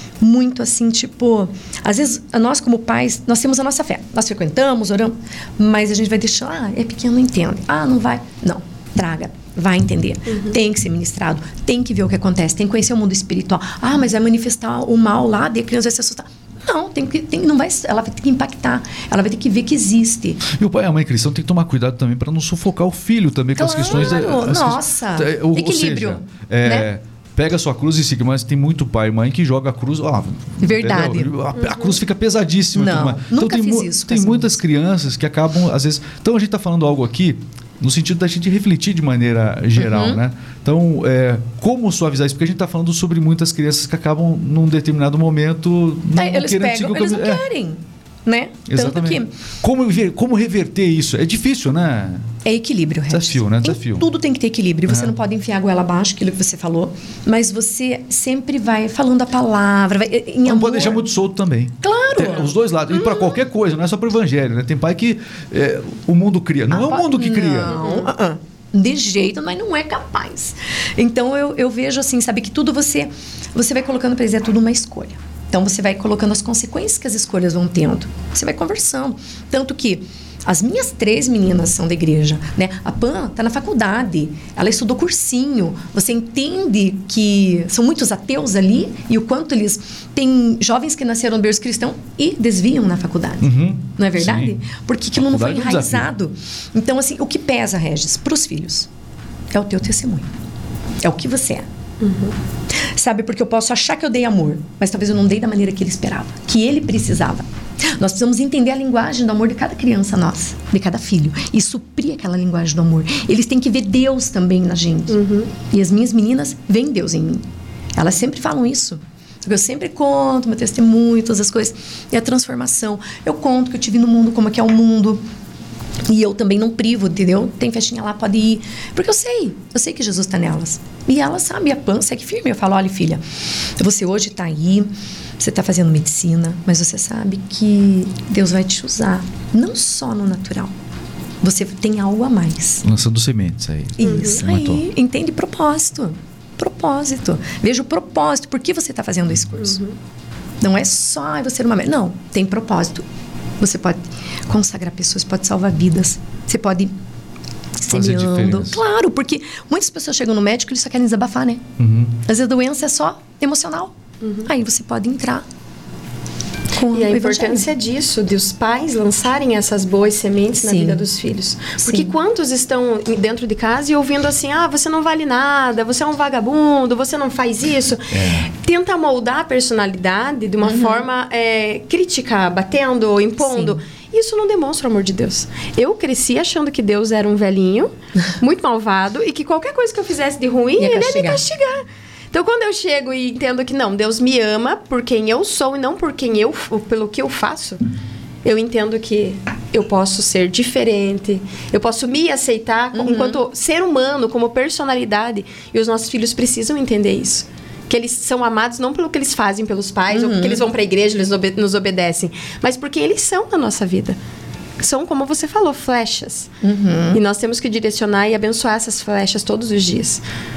muito assim, tipo... Às vezes, nós como pais, nós temos a nossa fé. Nós frequentamos, oramos, mas a gente vai deixar... Ah, é pequeno, não entende. Ah, não vai. Não, traga. Vai entender. Tem que ser ministrado. Tem que ver o que acontece. Tem que conhecer o mundo espiritual. Ah, mas vai manifestar o mal lá, daí a criança vai se assustar. Não, tem que, tem, não vai, ela vai ter que impactar. Ela vai ter que ver que existe. E o pai e a mãe cristão tem que tomar cuidado também para não sufocar o filho também com as Claro, questões. da- as nossa, é, ou- ou equilíbrio, seja, é, né? Pega a sua cruz e siga. Mas tem muito pai e mãe que joga a cruz. Ó, Verdade. A, a cruz fica pesadíssima. Não, mais. nunca tem, fiz isso tem as muitas crianças que acabam, às vezes. Então a gente está falando algo aqui no sentido da gente refletir de maneira geral, Uhum. né? Então, é, como suavizar isso? Porque a gente está falando sobre muitas crianças que acabam, num determinado momento, não, não eles querendo pegam, eles não. É, querem, né? exatamente. Tanto que Como, como reverter isso? É difícil, né? é equilíbrio, Regis. Desafio, né? Em Desafio. tudo tem que ter equilíbrio. Você É. não pode enfiar a goela abaixo, aquilo que você falou, mas você sempre vai falando a palavra, vai, em não amor. pode deixar muito solto também. Claro. Tem os dois lados. E para qualquer coisa, não é só para o evangelho, né? Tem pai que é, o mundo cria. Não é o mundo que cria. Não, ah, ah. de jeito, mas não é capaz. Então eu, eu vejo assim, sabe, que tudo você você vai colocando para eles, é tudo uma escolha. Então você vai colocando as consequências que as escolhas vão tendo. Você vai conversando. Tanto que as minhas três meninas são da igreja, né? A Pan tá na faculdade, ela estudou cursinho. Você entende que são muitos ateus ali e o quanto eles têm jovens que nasceram no berço cristão e desviam na faculdade. Uhum. Não é verdade? Sim. Porque aquilo não foi é enraizado. Então, assim, o que pesa, Regis, para os filhos é o teu testemunho. É o que você é. Sabe, porque eu posso achar que eu dei amor, mas talvez eu não dei da maneira que ele esperava, que ele precisava. Nós precisamos entender a linguagem do amor de cada criança nossa, de cada filho, e suprir aquela linguagem do amor. Eles têm que ver Deus também na gente. E as minhas meninas veem Deus em mim. Elas sempre falam isso. Eu sempre conto meu testemunho, todas as coisas. E a transformação. Eu conto que eu tive no mundo, como é que é o mundo. E eu também não privo, entendeu? Tem festinha lá, pode ir. Porque eu sei, eu sei que Jesus está nelas. E elas sabem, a pan segue firme. Eu falo, olha, filha, você hoje está aí, você está fazendo medicina, mas você sabe que Deus vai te usar. Não só no natural. Você tem algo a mais. Lançando sementes aí. Isso Matou. aí. Entende propósito. Propósito. Veja o propósito. Por que você está fazendo esse curso? Não é só "Ai, você ser uma médica. Não, tem propósito. Você pode consagrar pessoas, pode salvar vidas. Você pode semeando. Claro, porque muitas pessoas chegam no médico e eles só querem desabafar, né? Uhum. Às vezes a doença é só emocional. Aí você pode entrar com E a importância disso, de os pais lançarem essas boas sementes na Sim. vida dos filhos. Porque Sim. quantos estão dentro de casa e ouvindo assim: ah, você não vale nada, você é um vagabundo, você não faz isso. É. Tenta moldar a personalidade de uma Uhum. forma é, crítica, batendo, impondo. Isso não demonstra o amor de Deus. Eu cresci achando que Deus era um velhinho, muito malvado, e que qualquer coisa que eu fizesse de ruim, Ia ele ia me castigar. Então, quando eu chego e entendo que não, Deus me ama por quem eu sou e não por quem eu, pelo que eu faço, eu entendo que eu posso ser diferente, eu posso me aceitar como- enquanto ser humano, como personalidade, e os nossos filhos precisam entender isso. Que eles são amados não pelo que eles fazem pelos pais, ou porque eles vão para a igreja, eles obe- nos obedecem, mas porque eles são na nossa vida. São, como você falou, flechas. E nós temos que direcionar e abençoar essas flechas todos os dias.